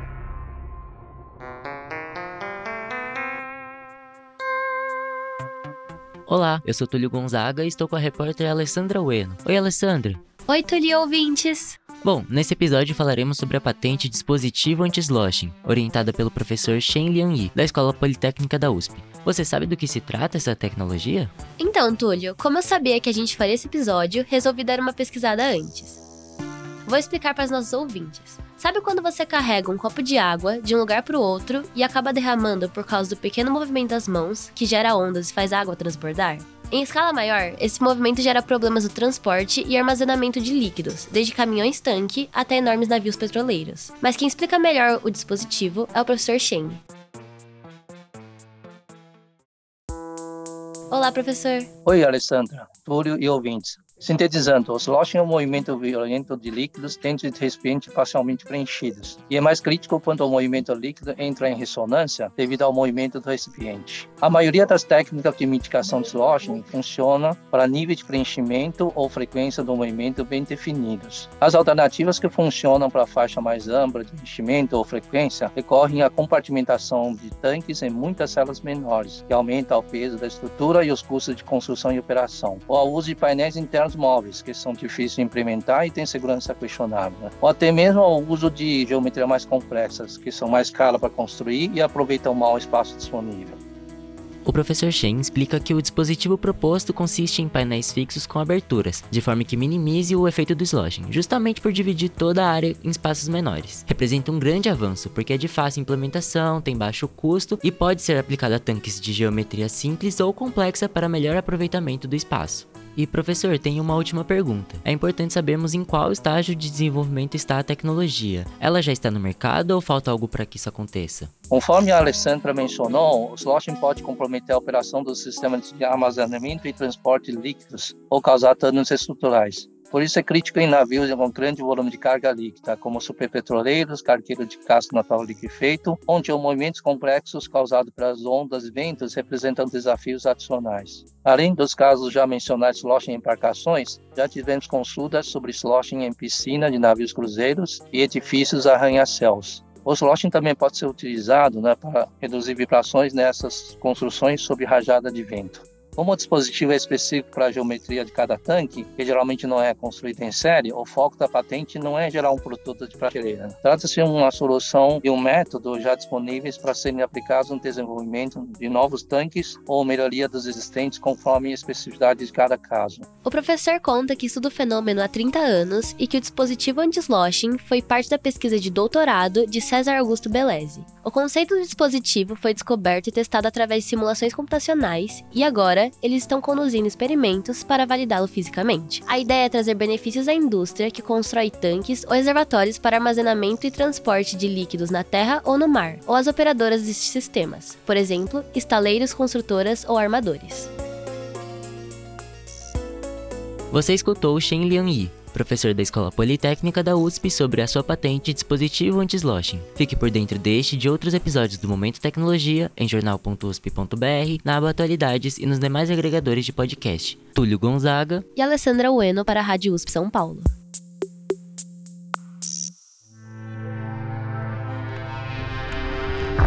Olá, eu sou Túlio Gonzaga e estou com a repórter Alessandra Ueno. Oi, Alessandra. Oi, Túlio ouvintes. Bom, nesse episódio falaremos sobre a patente dispositivo anti-sloshing, orientada pelo professor Shen Liang Yi, da Escola Politécnica da USP. Você sabe do que se trata essa tecnologia? Então, Túlio, como eu sabia que a gente faria esse episódio, resolvi dar uma pesquisada antes. Vou explicar para os nossos ouvintes. Sabe quando você carrega um copo de água de um lugar para o outro e acaba derramando por causa do pequeno movimento das mãos, que gera ondas e faz a água transbordar? Em escala maior, esse movimento gera problemas no transporte e armazenamento de líquidos, desde caminhões-tanque até enormes navios petroleiros. Mas quem explica melhor o dispositivo é o professor Shen. Olá, professor. Oi, Alessandra, Túlio e ouvintes. Sintetizando, o sloshing é um movimento violento de líquidos dentro de recipientes parcialmente preenchidos, e é mais crítico quando o movimento líquido entra em ressonância devido ao movimento do recipiente. A maioria das técnicas de mitigação de sloshing funciona para níveis de preenchimento ou frequência do movimento bem definidos. As alternativas que funcionam para a faixa mais ampla de enchimento ou frequência recorrem à compartimentação de tanques em muitas células menores, que aumenta o peso da estrutura e os custos de construção e operação, ou ao uso de painéis internos móveis, que são difíceis de implementar e têm segurança questionável. Né? Ou até mesmo o uso de geometria mais complexas, que são mais caras para construir e aproveitam mal o espaço disponível. O professor Shen explica que o dispositivo proposto consiste em painéis fixos com aberturas, de forma que minimize o efeito do sloshing, justamente por dividir toda a área em espaços menores. Representa um grande avanço, porque é de fácil implementação, tem baixo custo e pode ser aplicado a tanques de geometria simples ou complexa para melhor aproveitamento do espaço. E professor, tem uma última pergunta. É importante sabermos em qual estágio de desenvolvimento está a tecnologia. Ela já está no mercado ou falta algo para que isso aconteça? Conforme a Alessandra mencionou, o sloshing pode comprometer a operação do sistema de armazenamento e transporte líquidos ou causar danos estruturais. Por isso é crítico em navios com grande volume de carga líquida, como superpetroleiros, cargueiros de casco natural liquefeito, onde os movimentos complexos causados pelas ondas e ventos representam desafios adicionais. Além dos casos já mencionados sloshing em embarcações, já tivemos consultas sobre sloshing em piscina de navios cruzeiros e edifícios arranha-céus. O sloshing também pode ser utilizado né, para reduzir vibrações nessas construções sob rajada de vento. Como o dispositivo é específico para a geometria de cada tanque, que geralmente não é construído em série, o foco da patente não é gerar um produto de prateleira. Trata-se de uma solução e um método já disponíveis para serem aplicados no desenvolvimento de novos tanques ou melhoria dos existentes conforme a especificidade de cada caso. O professor conta que estuda o fenômeno há 30 anos e que o dispositivo anti-sloshing foi parte da pesquisa de doutorado de César Augusto Beleze. O conceito do dispositivo foi descoberto e testado através de simulações computacionais e agora eles estão conduzindo experimentos para validá-lo fisicamente. A ideia é trazer benefícios à indústria que constrói tanques ou reservatórios para armazenamento e transporte de líquidos na terra ou no mar, ou às operadoras destes sistemas, por exemplo, estaleiros, construtoras ou armadores. Você escutou Shen Liang Yi, professor da Escola Politécnica da USP, sobre a sua patente dispositivo anti-sloshing. Fique por dentro deste e de outros episódios do Momento Tecnologia em jornal.usp.br, na aba Atualidades e nos demais agregadores de podcast. Túlio Gonzaga e Alessandra Ueno para a Rádio USP São Paulo.